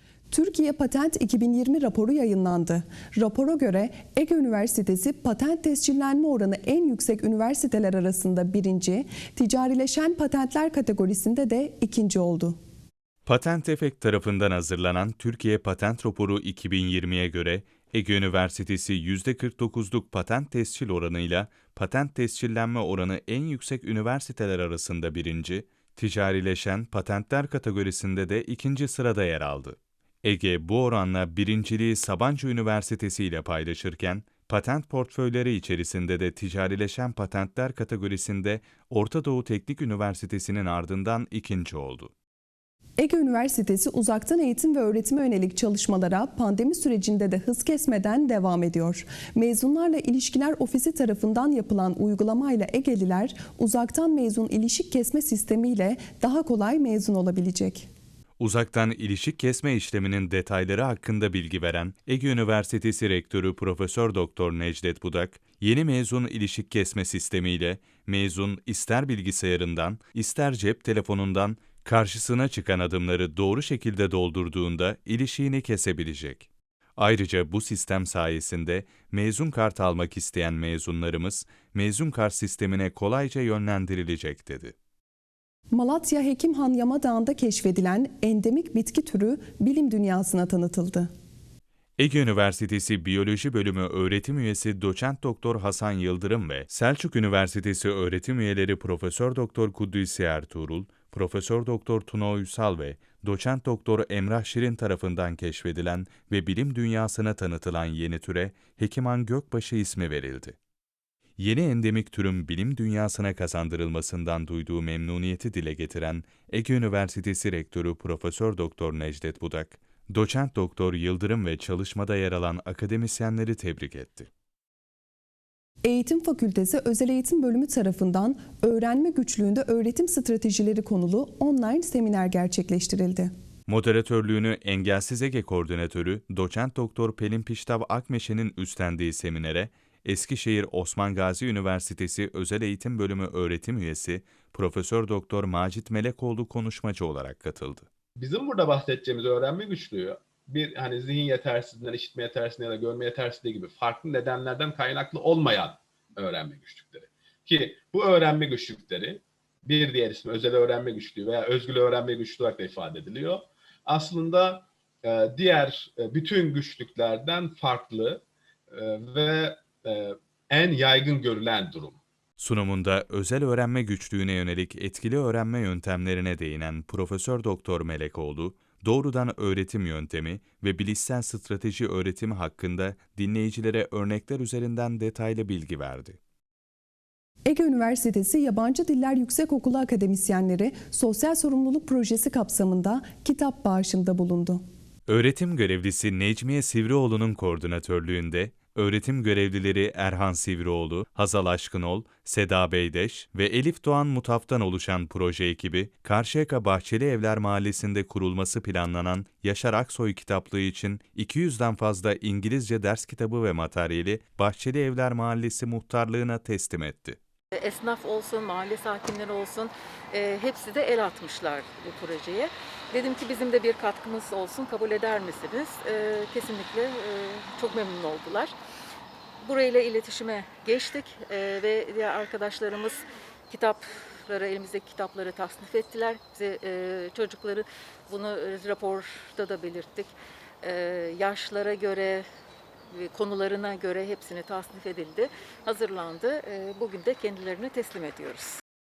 Türkiye Patent 2020 raporu yayınlandı. Rapora göre Ege Üniversitesi patent tescillenme oranı en yüksek üniversiteler arasında birinci, ticarileşen patentler kategorisinde de ikinci oldu. Patent Efekt tarafından hazırlanan Türkiye Patent Raporu 2020'ye göre Ege Üniversitesi %49'luk patent tescil oranıyla patent tescillenme oranı en yüksek üniversiteler arasında birinci, ticarileşen patentler kategorisinde de ikinci sırada yer aldı. Ege bu oranla birinciliği Sabancı Üniversitesi ile paylaşırken, patent portföyleri içerisinde de ticarileşen patentler kategorisinde Orta Doğu Teknik Üniversitesi'nin ardından ikinci oldu. Ege Üniversitesi uzaktan eğitim ve öğretime yönelik çalışmalara pandemi sürecinde de hız kesmeden devam ediyor. Mezunlarla İlişkiler Ofisi tarafından yapılan uygulamayla Egeliler uzaktan mezun ilişik kesme sistemiyle daha kolay mezun olabilecek. Uzaktan ilişik kesme işleminin detayları hakkında bilgi veren Ege Üniversitesi Rektörü Profesör Doktor Necdet Budak, yeni mezun ilişik kesme sistemiyle mezun ister bilgisayarından, ister cep telefonundan karşısına çıkan adımları doğru şekilde doldurduğunda ilişiğini kesebilecek. Ayrıca bu sistem sayesinde mezun kart almak isteyen mezunlarımız mezun kart sistemine kolayca yönlendirilecek dedi. Malatya Hekimhan Yamadağı'nda keşfedilen endemik bitki türü bilim dünyasına tanıtıldı. Ege Üniversitesi Biyoloji Bölümü öğretim üyesi Doçent Doktor Hasan Yıldırım ve Selçuk Üniversitesi öğretim üyeleri Profesör Doktor Kudüs'i Ertuğrul, Profesör Doktor Tuna Uysal ve Doçent Doktor Emrah Şirin tarafından keşfedilen ve bilim dünyasına tanıtılan yeni türe Hekiman Gökbaşı ismi verildi. Yeni endemik türün bilim dünyasına kazandırılmasından duyduğu memnuniyeti dile getiren Ege Üniversitesi Rektörü Profesör Doktor Necdet Budak, Doçent Doktor Yıldırım ve çalışmada yer alan akademisyenleri tebrik etti. Eğitim Fakültesi Özel Eğitim Bölümü tarafından öğrenme güçlüğünde öğretim stratejileri konulu online seminer gerçekleştirildi. Moderatörlüğünü Engelsiz Ege Koordinatörü Doçent Doktor Pelin Piştav Akmeşe'nin üstlendiği seminere Eskişehir Osman Gazi Üniversitesi Özel Eğitim Bölümü öğretim üyesi Profesör Doktor Macit Melekoğlu konuşmacı olarak katıldı. Bizim burada bahsedeceğimiz öğrenme güçlüğü bir hani zihin yetersizliğinden, işitme yetersizliğinden ya da görme yetersizliği gibi farklı nedenlerden kaynaklı olmayan öğrenme güçlükleri. Ki bu öğrenme güçlükleri bir diğer ismi özel öğrenme güçlüğü veya özgül öğrenme güçlüğü olarak da ifade ediliyor. Aslında e, diğer e, bütün güçlüklerden farklı e, ve e, en yaygın görülen durum. Sunumunda özel öğrenme güçlüğüne yönelik etkili öğrenme yöntemlerine değinen Profesör Doktor Melekoğlu, doğrudan öğretim yöntemi ve bilişsel strateji öğretimi hakkında dinleyicilere örnekler üzerinden detaylı bilgi verdi. Ege Üniversitesi Yabancı Diller Yüksekokulu akademisyenleri sosyal sorumluluk projesi kapsamında kitap bağışında bulundu. Öğretim görevlisi Necmiye Sivrioğlu'nun koordinatörlüğünde öğretim görevlileri Erhan Sivrioğlu, Hazal Aşkınol, Seda Beydeş ve Elif Doğan Mutaf'tan oluşan proje ekibi, Karşıyaka Bahçeli Evler Mahallesi'nde kurulması planlanan Yaşar Aksoy kitaplığı için 200'den fazla İngilizce ders kitabı ve materyali Bahçeli Evler Mahallesi muhtarlığına teslim etti. Esnaf olsun, mahalle sakinleri olsun e, hepsi de el atmışlar bu projeye. Dedim ki bizim de bir katkımız olsun, kabul eder misiniz? E, kesinlikle e, çok memnun oldular. Burayla iletişime geçtik e, ve diğer arkadaşlarımız kitapları, elimizdeki kitapları tasnif ettiler. Bize e, çocukları bunu raporda da belirttik. E, yaşlara göre, e, konularına göre hepsini tasnif edildi, hazırlandı. E, Bugün de kendilerine teslim ediyoruz.